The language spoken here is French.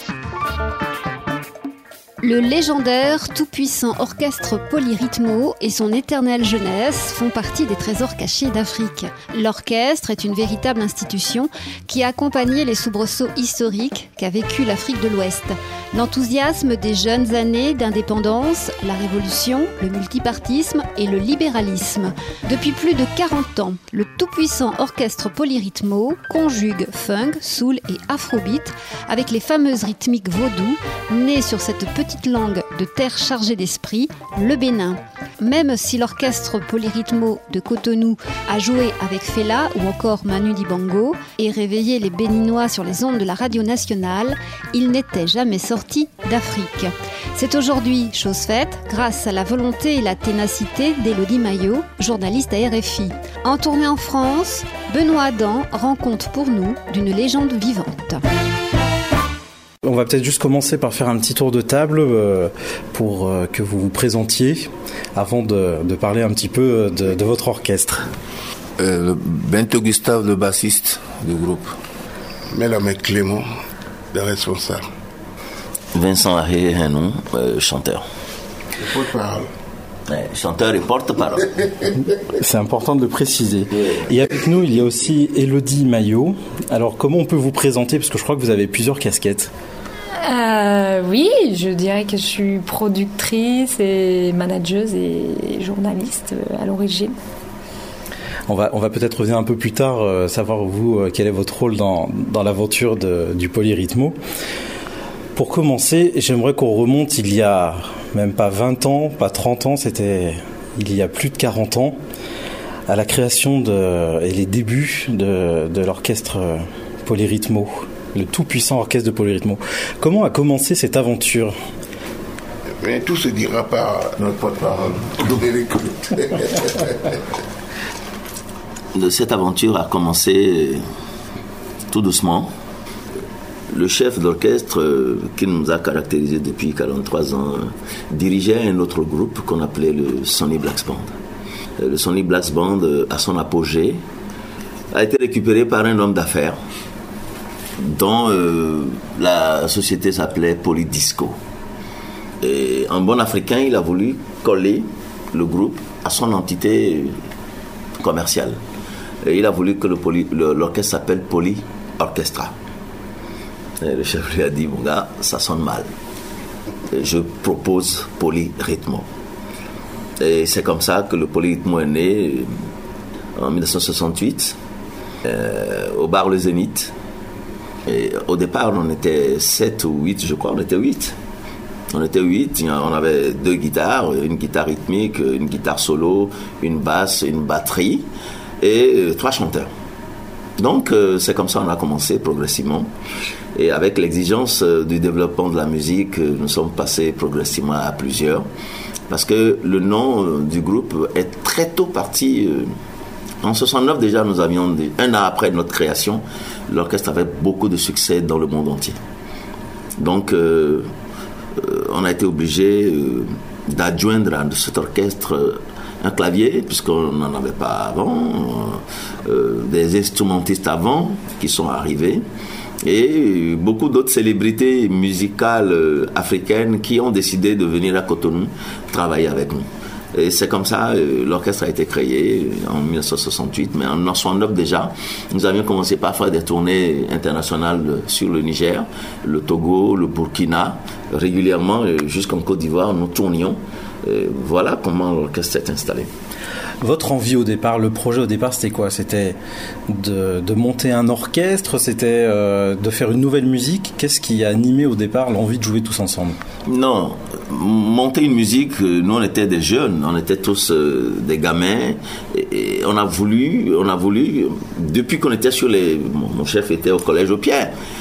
Le légendaire, tout-puissant orchestre Polyrythmo et son éternelle jeunesse font partie des trésors cachés d'Afrique. L'orchestre est une véritable institution qui a accompagné les soubresauts historiques qu'a vécu l'Afrique de l'Ouest. L'enthousiasme des jeunes années d'indépendance, la révolution, le multipartisme et le libéralisme. Depuis plus de 40 ans, le tout-puissant orchestre Polyrythmo conjugue funk, soul et afrobeat avec les fameuses rythmiques vaudou nées sur cette petite langue de terre chargée d'esprit, le Bénin. Même si l'orchestre Polyrythmo de Cotonou a joué avec Fela ou encore Manu Dibango et réveillé les Béninois sur les ondes de la radio nationale, il n'était jamais sorti d'Afrique. C'est aujourd'hui chose faite grâce à la volonté et la ténacité d'Elodie Maillot, journaliste à RFI. En tournée en France, Benoît Adam rend compte pour nous d'une légende vivante. On va peut-être juste commencer par faire un petit tour de table euh, pour euh, que vous vous présentiez avant de, parler un petit peu de, votre orchestre. Euh, Bento Gustave, le bassiste du groupe. Mélame Clément, le responsable. Vincent Ahé Henou, chanteur. Porte-parole. Chanteur et porte-parole. C'est important de le préciser. Et avec nous, il y a aussi Elodie Maillot. Alors, comment on peut vous présenter? Parce que je crois que vous avez plusieurs casquettes. Euh, oui, je dirais que je suis productrice et manageuse et journaliste euh, à l'origine. On va, on va peut-être revenir un peu plus tard, euh, savoir vous, quel est votre rôle dans, dans l'aventure du polyrythmo. Pour commencer, j'aimerais qu'on remonte il y a même pas 20 ans, pas 30 ans, c'était il y a plus de 40 ans, à la création de, et les débuts de, de l'orchestre Polyrythmo le tout-puissant orchestre de Polyrythmo. Comment a commencé cette aventure? Mais tout se dira par notre porte-parole. cette aventure a commencé tout doucement. Le chef d'orchestre euh, qui nous a caractérisé depuis 43 ans dirigeait un autre groupe qu'on appelait le Sony Blacks Band. Euh, le Sony Blacks Band, euh, à son apogée, a été récupéré par un homme d'affaires dont euh, la société s'appelait Polydisco. Et en bon africain, il a voulu coller le groupe à son entité commerciale. Il a voulu que l'orchestre s'appelle Poly Orchestra. Et le chef lui a dit, mon gars, ça sonne mal. je propose Polyrythmo. Et c'est comme ça que le Polyrythmo est né en 1968 euh, au bar Le Zénith au départ, on était 7 ou 8, je crois, on était 8. On était 8, on avait deux guitares, une guitare rythmique, une guitare solo, une basse, une batterie et euh, trois chanteurs. Donc euh, c'est comme ça qu'on a commencé progressivement. Et avec l'exigence euh, du développement de la musique, nous sommes passés progressivement à plusieurs. Parce que le nom du groupe est très tôt parti en 69 déjà, nous avions, un an après notre création, l'orchestre avait beaucoup de succès dans le monde entier. Donc, euh, euh, on a été obligé euh, d'adjoindre à cet orchestre un clavier, puisqu'on n'en avait pas avant, des instrumentistes avant qui sont arrivés, et beaucoup d'autres célébrités musicales africaines qui ont décidé de venir à Cotonou travailler avec nous. Et c'est comme ça, euh, l'orchestre a été créé en 1968, mais en 1969 déjà, nous avions commencé par faire des tournées internationales sur le Niger, le Togo, le Burkina, régulièrement, euh, jusqu'en Côte d'Ivoire, nous tournions. Voilà comment l'orchestre s'est installé. Votre envie au départ, le projet au départ, c'était quoi? C'était de, monter un orchestre? C'était euh, de faire une nouvelle musique? Qu'est-ce qui a animé au départ l'envie de jouer tous ensemble? Non, monter une musique, euh, nous on était des jeunes, on était tous euh, des gamins, et, on a voulu, on a voulu, depuis qu'on était sur les, mon, chef était au collège au Pierre,